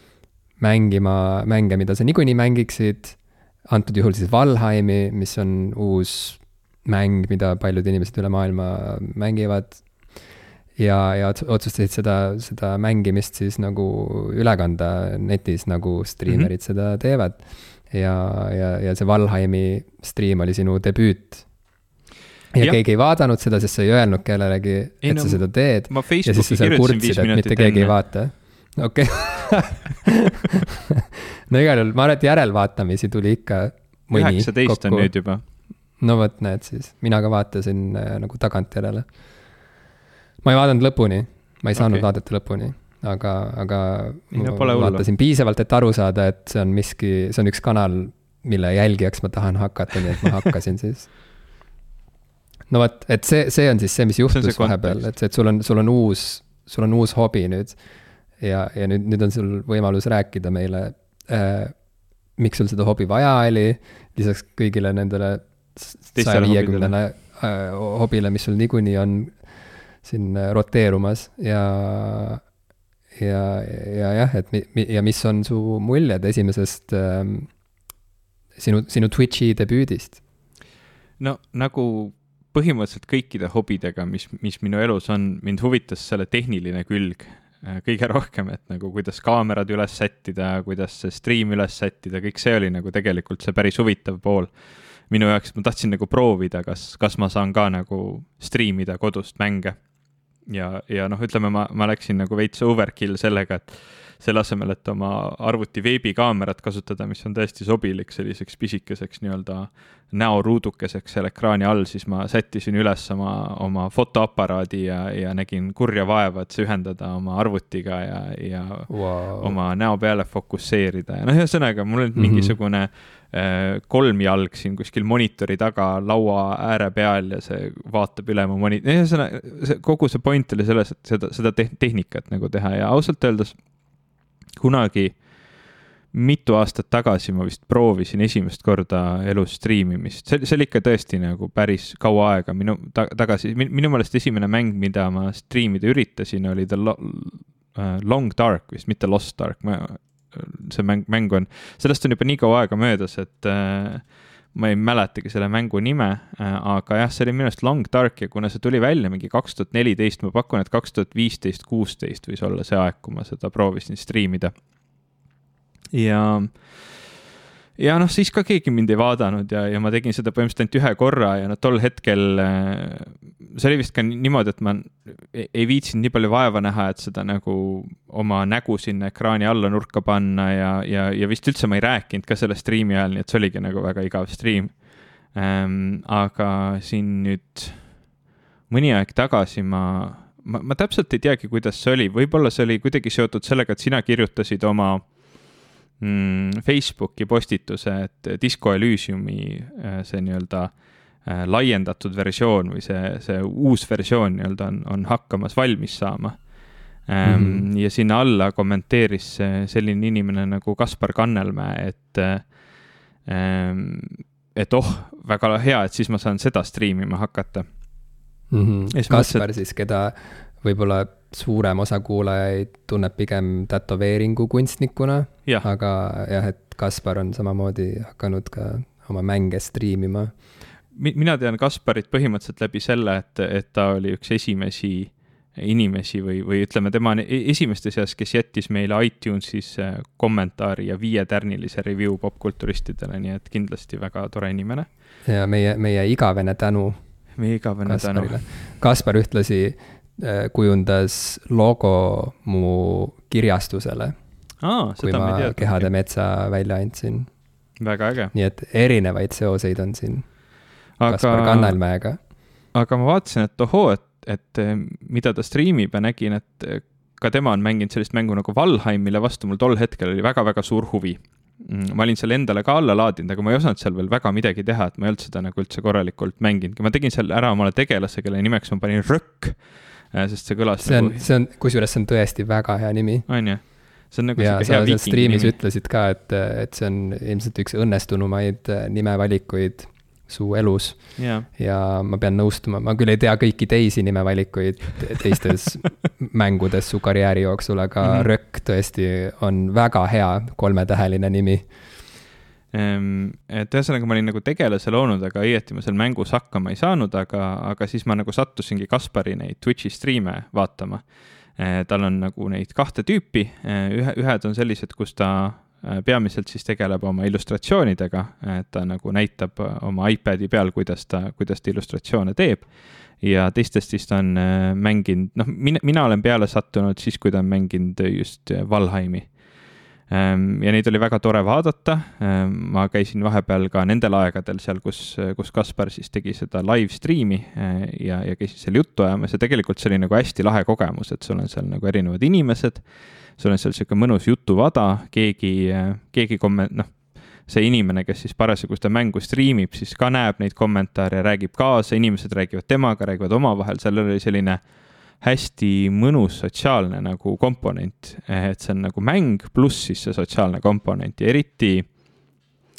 mängima mänge, mida sa niikuinii mängiksid. antud juhul siis Valheimi, mis on uus mäng, mida paljud inimesed üle maailma mängivad ja, ja otsustasid seda, seda mängimist siis nagu üle kanda netis, nagu striimerid mm -hmm. seda teevad. ja, ja, ja see Valheimi stream oli sinu debüüt. ja, ja keegi ei vaadanud seda, sest sa ei öelnud kellelegi, et no, sa seda teed. ja siis sa seal kurtsid, et mitte keegi enne. ei vaata. okei okay. no igal juhul, ma arvan, et järelvaatamisi tuli ikka mõni üheksateist on nüüd juba. no vot, näed siis, mina ka vaatasin äh, nagu tagantjärele ma ei vaadanud lõpuni, ma ei saanud okay. vaadata lõpuni, aga, aga no, ma vaatasin piisavalt, et aru saada, et see on miski, see on üks kanal, mille jälgijaks ma tahan hakata, nii et ma hakkasin siis. no vot, et see, see on siis see, mis juhtus vahepeal, et see, et sul on, sul on uus, sul on uus hobi nüüd. ja, ja nüüd, nüüd on sul võimalus rääkida meile äh,, miks sul seda hobi vaja oli, lisaks kõigile nendele saja viiekümnele äh, hobile, mis sul niikuinii on siin äh, roteerumas ja, ja, ja jah, et mi, ja mis on su muljed esimesest ähm, sinu, sinu Twitch'i debüüdist? no nagu põhimõtteliselt kõikide hobidega, mis, mis minu elus on, mind huvitas selle tehniline külg äh, kõige rohkem, et nagu kuidas kaamerad üles sättida, kuidas see stream üles sättida, kõik see oli nagu tegelikult see päris huvitav pool minu jaoks, ma tahtsin nagu proovida, kas, kas ma saan ka nagu striimida kodust mänge ja, ja noh, ütleme, ma, ma läksin nagu veits overkill sellega, et selle asemel, et oma arvuti veebikaamerat kasutada, mis on täiesti sobilik selliseks pisikeseks nii-öelda näoruudukeseks seal ekraani all, siis ma sättisin üles oma, oma fotoaparaadi ja, ja nägin kurja vaeva, et see ühendada oma arvutiga ja, ja wow. oma näo peale fokusseerida ja noh, ühesõnaga mul on mm -hmm. mingisugune Äh, kolmjalg siin kuskil monitori taga laua ääre peal ja see vaatab üle mu moni-, ühesõnaga, kogu see point oli selles, et seda, seda te tehnikat nagu teha ja ausalt öeldes kunagi mitu aastat tagasi ma vist proovisin esimest korda elus striimimist, see, see oli ikka tõesti nagu päris kaua aega. Minu ta, tagasi, minu meelest esimene mäng, mida ma striimida üritasin, oli The Lo uh, Long Dark vist, mitte Lost Dark, ma see mäng, mäng on, sellest on juba nii kaua aega möödas, et äh, ma ei mäletagi selle mängu nime äh,, aga jah, see oli minu arust Long Dark ja kuna see tuli välja mingi kaks tuhat neliteist, ma pakun, et kaks tuhat viisteist, kuusteist võis olla see aeg, kui ma seda proovisin striimida. ja ja noh, siis ka keegi mind ei vaadanud ja, ja ma tegin seda põhimõtteliselt ainult ühe korra ja noh, tol hetkel äh, see oli vist ka niimoodi, et ma ei viitsinud nii palju vaeva näha, et seda nagu oma nägu sinna ekraani alla nurka panna ja, ja, ja vist üldse ma ei rääkinud ka selle striimi ajal, nii et see oligi nagu väga igav striim ähm,. aga siin nüüd mõni aeg tagasi ma, ma, ma täpselt ei teagi, kuidas see oli, võib-olla see oli kuidagi seotud sellega, et sina kirjutasid oma mm, Facebooki postituse, et Disco Elysiumi äh, see nii-öelda äh, laiendatud versioon või see, see uus versioon nii-öelda on, on hakkamas valmis saama mm. -hmm. ja sinna alla kommenteeris selline inimene nagu Kaspar Kannelmäe, et ähm, et oh, väga hea, et siis ma saan seda striimima hakata mm. -hmm. Kaspar siis, keda võib-olla suurem osa kuulajaid tunneb pigem tätoveeringu kunstnikuna, aga jah, et Kaspar on samamoodi hakanud ka oma mänge striimima. mina tean Kasparit põhimõtteliselt läbi selle, et, et ta oli üks esimesi inimesi või, või ütleme, tema on e-, esimeste seas, kes jättis meile iTunesis äh, kommentaari ja viietärnilise review popkulturistidele, nii et kindlasti väga tore inimene. ja meie, meie igavene tänu. meie igavene Kasparile. tänu. Kaspar ühtlasi kujundas logo mu kirjastusele. kui ma, ma Kehade metsa välja andsin. väga äge. nii et erinevaid seoseid on siin aga... Kaspar Kannelmäega. aga ma vaatasin, et ohoo, et, et äh, mida ta striimib ja nägin, et äh, ka tema on mänginud sellist mängu nagu Valheim, mille vastu mul tol hetkel oli väga-väga suur huvi mm, ma olin selle endale ka alla laadinud, aga ma ei osanud seal veel väga midagi teha, et ma ei olnud seda nagu üldse korralikult mänginudki, ma tegin seal ära omale tegelase, kelle nimeks ma panin Rõkk Äh, sest see kõlas see on nagu..., see on, kusjuures see on tõesti väga hea nimi. on ju? see on nagu ja sa seal striimis nimi. ütlesid ka, et, et see on ilmselt üks õnnestunumaid äh, nimevalikuid su elus yeah.. ja ma pean nõustuma, ma küll ei tea kõiki teisi nimevalikuid teistes mängudes su karjääri jooksul, aga mm -hmm. Rökk tõesti on väga hea kolmetäheline nimi et ühesõnaga, ma olin nagu tegelase loonud, aga õieti ma seal mängus hakkama ei saanud, aga, aga siis ma nagu sattusingi Kaspari neid Twitch'i striime vaatama. Eh, tal on nagu neid kahte tüüpi, eh, ühe, ühed on sellised, kus ta eh, peamiselt siis tegeleb oma illustratsioonidega, et ta nagu näitab oma iPad'i peal, kuidas ta, kuidas ta illustratsioone teeb. ja teistest siis ta on mänginud, noh, mina, mina olen peale sattunud siis, kui ta on mänginud just Valheimi Ehm, ja neid oli väga tore vaadata. Ehm, ma käisin vahepeal ka nendel aegadel seal, kus, kus Kaspar siis tegi seda live stream'i eh, ja, ja käisin seal juttu ajamas ja tegelikult see oli nagu hästi lahe kogemus, et sul on seal nagu erinevad inimesed. sul on seal sihuke mõnus jutuvada, keegi, keegi komment-, noh see inimene, kes siis parasjagu seda mängu striimib, siis ka näeb neid kommentaare, räägib kaasa, inimesed räägivad temaga, räägivad omavahel, seal oli selline äh, hästi mõnus sotsiaalne nagu komponent, et see on nagu mäng pluss siis see sotsiaalne komponent ja eriti